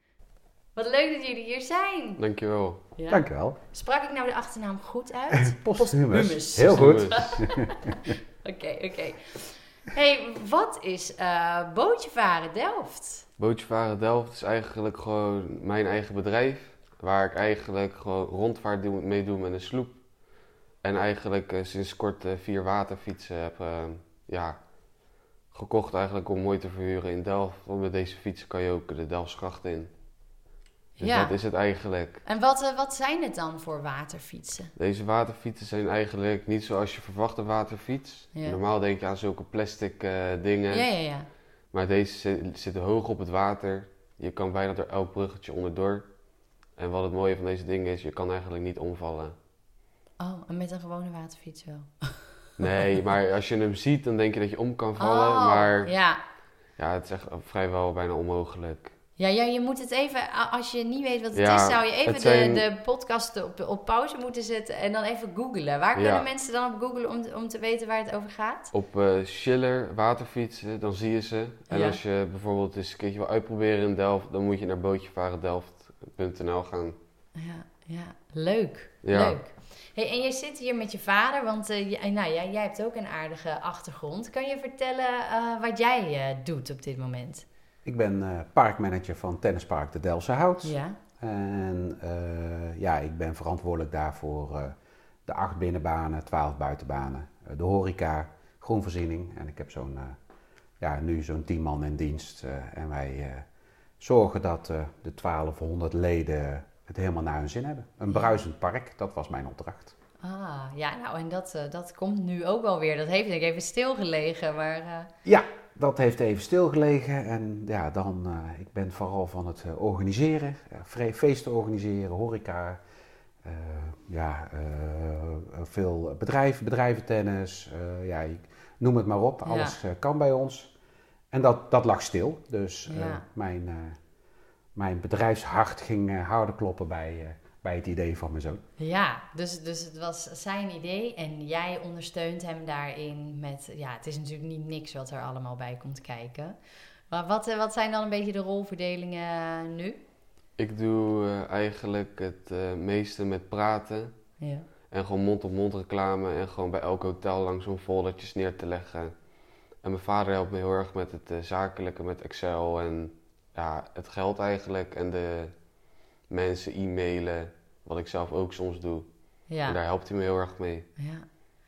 Wat leuk dat jullie hier zijn. Dankjewel. Dankjewel. Sprak ik nou de achternaam goed uit? Posthumus. Posthumus. Heel goed. Oké, oké. hey, wat is eh Bootje Varen Delft? Bootjevaren Delft is eigenlijk gewoon mijn eigen bedrijf. Waar ik eigenlijk gewoon rondvaart doe, mee doe met een sloep. En eigenlijk eh, sinds kort eh, vier waterfietsen heb eh, ja, gekocht eigenlijk om mooi te verhuren in Delft. Want met deze fietsen kan je ook de Delftsgracht in. Dus Ja. dat is het eigenlijk. En wat, eh, wat zijn het dan voor waterfietsen? Deze waterfietsen zijn eigenlijk niet zoals je verwacht een waterfiets. Ja. Normaal denk je aan zulke plastic eh, dingen. Ja, ja, ja. Maar deze zi- zitten hoog op het water. Je kan bijna door elk bruggetje onderdoor. En wat het mooie van deze dingen is, je kan eigenlijk niet omvallen. Oh, en met een gewone waterfiets wel. Nee, maar als je hem ziet, dan denk je dat je om kan vallen. Oh, maar ja. Ja. het is echt vrijwel bijna onmogelijk. Ja, ja, je moet het even, a- als je niet weet wat het Ja, is, zou je even het zijn- de, de podcast op, op pauze moeten zetten en dan even googlen. Waar Ja. kunnen mensen dan op googlen om, om te weten waar het over gaat? Op eh, Schiller waterfietsen, dan zie je ze. En Ja. als je bijvoorbeeld eens een keertje wil uitproberen in Delft, dan moet je naar bootjevarendelft.nl gaan. Ja, ja. leuk. Ja. Leuk. Hey, en jij zit hier met je vader, want eh, jij- nou, jij, jij hebt ook een aardige achtergrond. Kan je vertellen eh, wat jij eh, doet op dit moment? Ik ben eh, parkmanager van Tennispark de Delftse Hout. Ja. En eh, ja, ik ben verantwoordelijk daarvoor eh, de acht binnenbanen, twaalf buitenbanen, eh, de horeca, groenvoorziening. En ik heb zo'n, eh, ja, nu zo'n tien man in dienst. eh, en wij eh, zorgen dat eh, de 1200 leden het helemaal naar hun zin hebben. Een bruisend park, dat was mijn opdracht. Ah, ja, nou en dat, eh, dat komt nu ook wel weer. Dat heeft denk ik even stilgelegen, maar... eh, Ja, dat heeft even stilgelegen. En ja, dan, eh, ik ben vooral van het eh, organiseren, eh, vre- feesten organiseren, horeca. eh, ja, eh, veel bedrijven, bedrijventennis. eh, ja, ik noem het maar op. Ja. Alles eh, kan bij ons. En dat, dat lag stil. Dus eh, Ja. mijn, eh, mijn bedrijfshart ging eh, harder kloppen bij, eh, bij het idee van mijn zoon. Ja, dus, dus het was zijn idee en jij ondersteunt hem daarin met... Ja, het is natuurlijk niet niks wat er allemaal bij komt kijken. Maar wat, eh, wat zijn dan een beetje de rolverdelingen eh, nu? Ik doe eh, eigenlijk het eh, meeste met praten. Ja. En gewoon mond-op-mond reclame en gewoon bij elk hotel langs om foldertjes neer te leggen. En mijn vader helpt me heel erg met het eh, zakelijke, met Excel en ja, het geld eigenlijk. En de mensen e-mailen, wat ik zelf ook soms doe. En Ja, daar helpt hij me heel erg mee. ja.